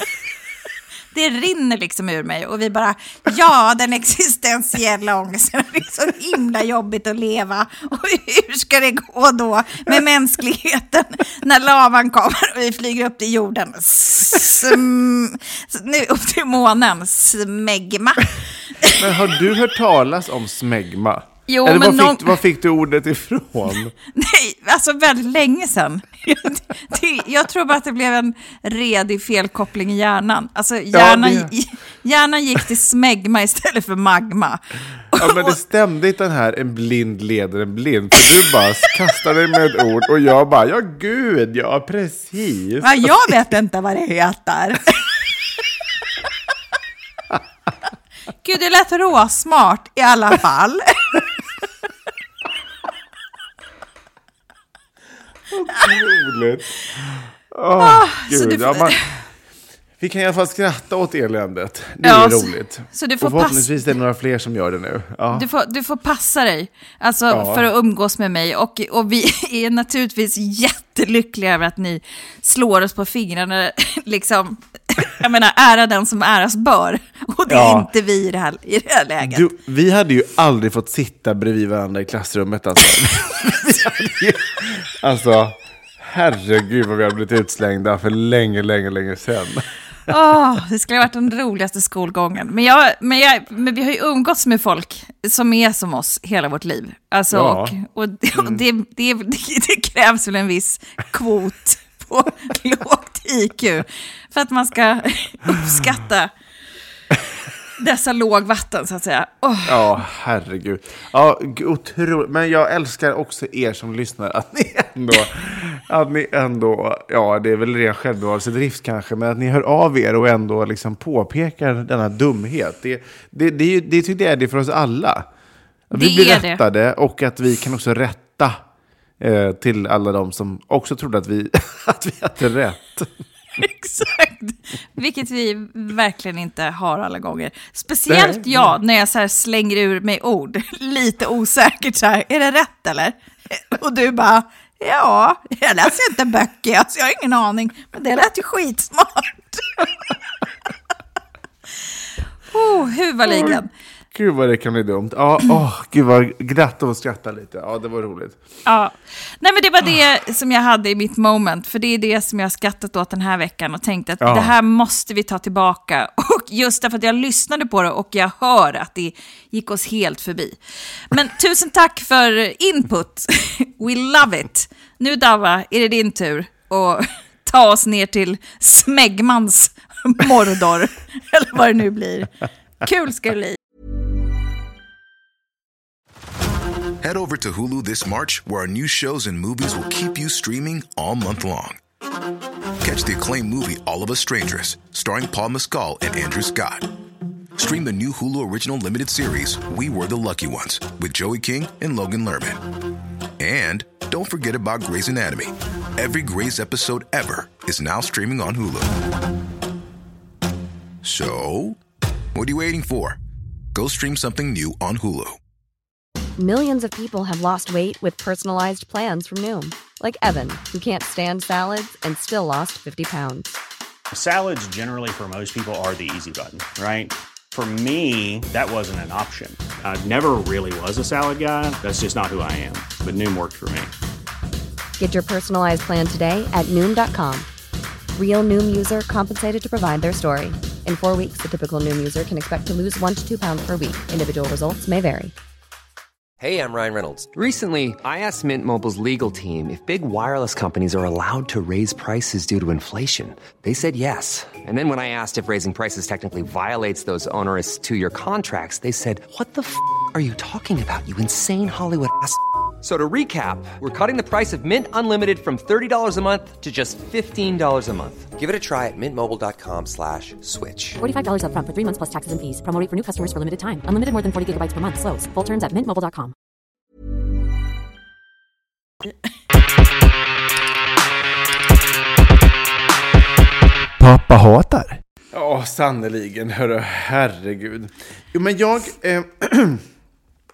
Det rinner liksom ur mig och vi bara, ja den existentiella ångesten, det är så himla jobbigt att leva. Och hur ska det gå då med mänskligheten när lavan kommer och vi flyger upp till jorden? Sm, nu upp till månen, smegma. Men har du hört talas om smegma? Jo, Eller men var, någon- fick, var fick du ordet ifrån? Nej, alltså väldigt länge sedan. Det, jag tror bara att det blev en redig felkoppling i hjärnan. Alltså hjärnan, det- hjärnan gick till smegma istället för magma. Ja, men det stämde inte den här en blind leder en blind. För du bara kastade dig med ett ord och jag bara, ja gud, ja precis. Ja, jag vet inte vad det heter. Gud, det lät råsmart i alla fall. Otroligt. Så gud. Ja, man, Vi kan i alla fall skratta åt eländet. Det är Ja, så- roligt. så du får och förhoppningsvis är det några fler som gör det nu. Ja. Du får, du får passa dig alltså, Ja. för att umgås med mig. Och, och vi är naturligtvis jättelyckliga över att ni slår oss på fingrarna. Liksom, jag menar, ära den som äras bör. Och det är Ja. inte vi i det här, i det här läget. Du, vi hade ju aldrig fått sitta bredvid varandra i klassrummet. Alltså, ju, alltså herregud vad vi hade blivit utslängda för länge, länge, länge sedan. Åh, det skulle ha varit den roligaste skolgången. Men, jag, men, jag, men vi har ju umgåtts med folk som är som oss hela vårt liv. Alltså, Ja. och, och, det, det, det, det krävs väl en viss kvot på IQ för att man ska uppskatta dessa lågvatten, så att säga. Åh, Ja, herregud. Ja, otroligt. Men jag älskar också er som lyssnar, att ni ändå, att ni ändå, ja det är väl ren självbevarelsedrift kanske, men att ni hör av er och ändå liksom påpekar denna dumhet. Det, det, det, ju- det tycker jag är det för oss alla. Att vi Det blir det. rättade och att vi kan också rätta eh, till alla de som också trodde att vi, att vi hade rätt. Exakt. Vilket vi verkligen inte har alla gånger. Speciellt Nej. jag, när jag så slänger ur mig ord, lite osäkert så här, är det rätt eller? Och du bara, ja, jag läser inte böcker, alltså jag har ingen aning, men det lät ju skitsmart. oh, huvudligen. Gud vad det kan bli dumt. Ja, åh, gud vad glatt att skratta lite. Ja, det var roligt. Ja. Nej, men det var det som jag hade i mitt moment, för det är det som jag har skrattat åt den här veckan och tänkt att Ja. det här måste vi ta tillbaka. Och just därför att jag lyssnade på det och jag hör att det gick oss helt förbi. Men tusen tack för input. We love it. Nu Dava, är det din tur att ta oss ner till Smegmans Mordor, eller vad det nu blir. Kul ska det bli. Head over to Hulu this March, where our new shows and movies will keep you streaming all month long. Catch the acclaimed movie All of Us Strangers, starring Paul Mescal and Andrew Scott. Stream the new Hulu original limited series We Were the Lucky Ones with Joey King and Logan Lerman. And don't forget about Grey's Anatomy. Every Grey's episode ever is now streaming on Hulu. So, what are you waiting for? Go stream something new on Hulu. Millions of people have lost weight with personalized plans from Noom, like Evan, who can't stand salads and still lost 50 pounds. Salads, generally, for most people, are the easy button, right? For me, that wasn't an option. I never really was a salad guy. That's just not who I am. But Noom worked for me. Get your personalized plan today at Noom.com. Real Noom user compensated to provide their story. In four weeks, the typical Noom user can expect to lose one to two pounds per week. Individual results may vary. Hey, I'm Ryan Reynolds. Recently, I asked Mint Mobile's legal team if big wireless companies are allowed to raise prices due to inflation. They said yes. And then when I asked if raising prices technically violates those onerous two year contracts, they said, What the f are you talking about, you insane Hollywood ass? F- So to recap, we're cutting the price of Mint Unlimited from $30 a month to just $15 a month. Give it a try at mintmobile.com slash switch. $45 upfront for three months plus taxes and fees. Promo for new customers for limited time. Unlimited more than 40 gigabytes per month. Slows. Full terms at mintmobile.com. Pappa hatar. Ja, sannerligen. Hörru, herregud. Jo, men jag... Eh,